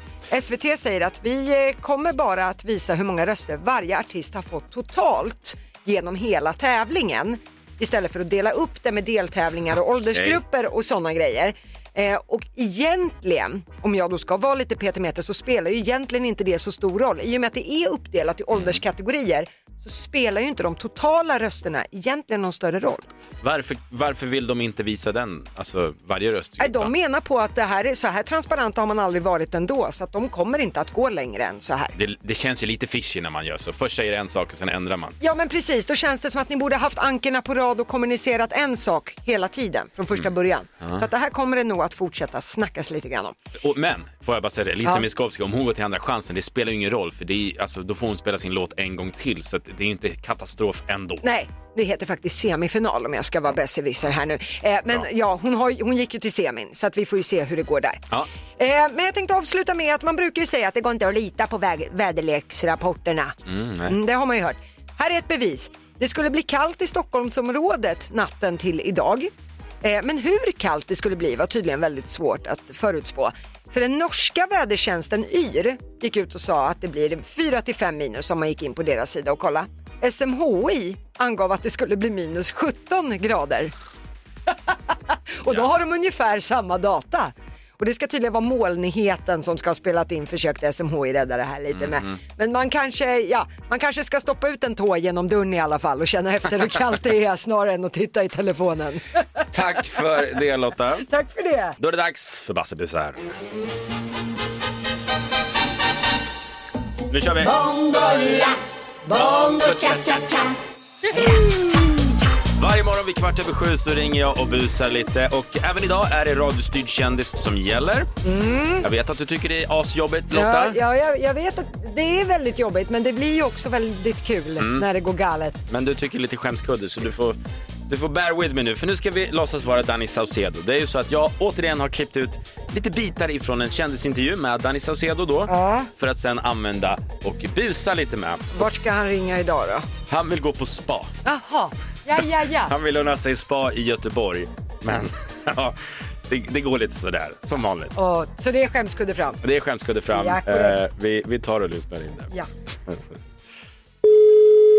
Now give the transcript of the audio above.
SVT säger att vi eh, kommer bara att visa hur många röster varje artist har fått totalt genom hela tävlingen istället för att dela upp det med deltävlingar och åldersgrupper och sådana grejer. Eh, och egentligen, om jag då ska vara lite petimeter så spelar ju egentligen inte det så stor roll. I och med att det är uppdelat i ålderskategorier så spelar ju inte de totala rösterna egentligen någon större roll. Varför, varför vill de inte visa den? Alltså, varje röst. Nej, De menar på att det här är så här transparenta har man aldrig varit ändå så att de kommer inte att gå längre än så här. Det, det känns ju lite fishy när man gör så. Först säger en sak och sen ändrar man. Ja men precis, då känns det som att ni borde haft ankerna på rad och kommunicerat en sak hela tiden från första början. Så att det här kommer det nog att fortsätta snackas lite grann om. Och, men, får jag bara säga det, Lisa Ja. Miskovsky, om hon går till Andra chansen, det spelar ju ingen roll för det är, alltså, då får hon spela sin låt en gång till så att det är ju inte katastrof ändå. Nej, det heter faktiskt semifinal om jag ska vara besserwisser här nu. Eh, men ja, hon, har, ju- hon gick ju till semin så att vi får ju se hur det går där. Ja. Eh, men jag tänkte avsluta med att man brukar ju säga att det går inte att lita på väg- väderleksrapporterna. Mm, det har man ju hört. Här är ett bevis. Det skulle bli kallt i Stockholmsområdet natten till idag. Eh, Men hur kallt det skulle bli var tydligen väldigt svårt att förutspå. För den norska vädertjänsten YR gick ut och sa att det blir 4-5 minus om man gick in på deras sida och kolla. SMHI angav att det skulle bli minus 17 grader. Och då har de ungefär samma data. Och det ska tydligen vara molnigheten som ska ha spelat in, försökte SMHI rädda det här lite med. Men man kanske, ja, man kanske ska stoppa ut en tå genom dörren i alla fall och känna efter hur kallt det är snarare än att titta i telefonen. Tack för det Lotta. Tack för det! Då är det dags för Bassebus här. Nu kör vi! Varje morgon vid kvart över sju så ringer jag och busar lite och även idag är det radiostyrd kändis som gäller. Jag vet att du tycker det är asjobbigt Lotta. Mm. Ja, ja, jag, jag vet att det är väldigt jobbigt men det blir ju också väldigt kul när det går galet. Men du tycker lite skämskudde så du får, du får bear with me nu för nu ska vi låtsas vara Danny Saucedo. Det är ju så att jag återigen har klippt ut lite bitar ifrån en kändisintervju med Danny Saucedo då Ja. för att sen använda och busa lite med. Vart ska han ringa idag då? Han vill gå på spa. Jaha, ja ja ja. Han vill unna sig spa i Göteborg. Men ja, det, det går lite sådär som vanligt. Och, så det är skämskudde fram. Men Det är skämskudde fram. Ja, korrekt. Eh, vi, vi tar och lyssnar in det. Ja.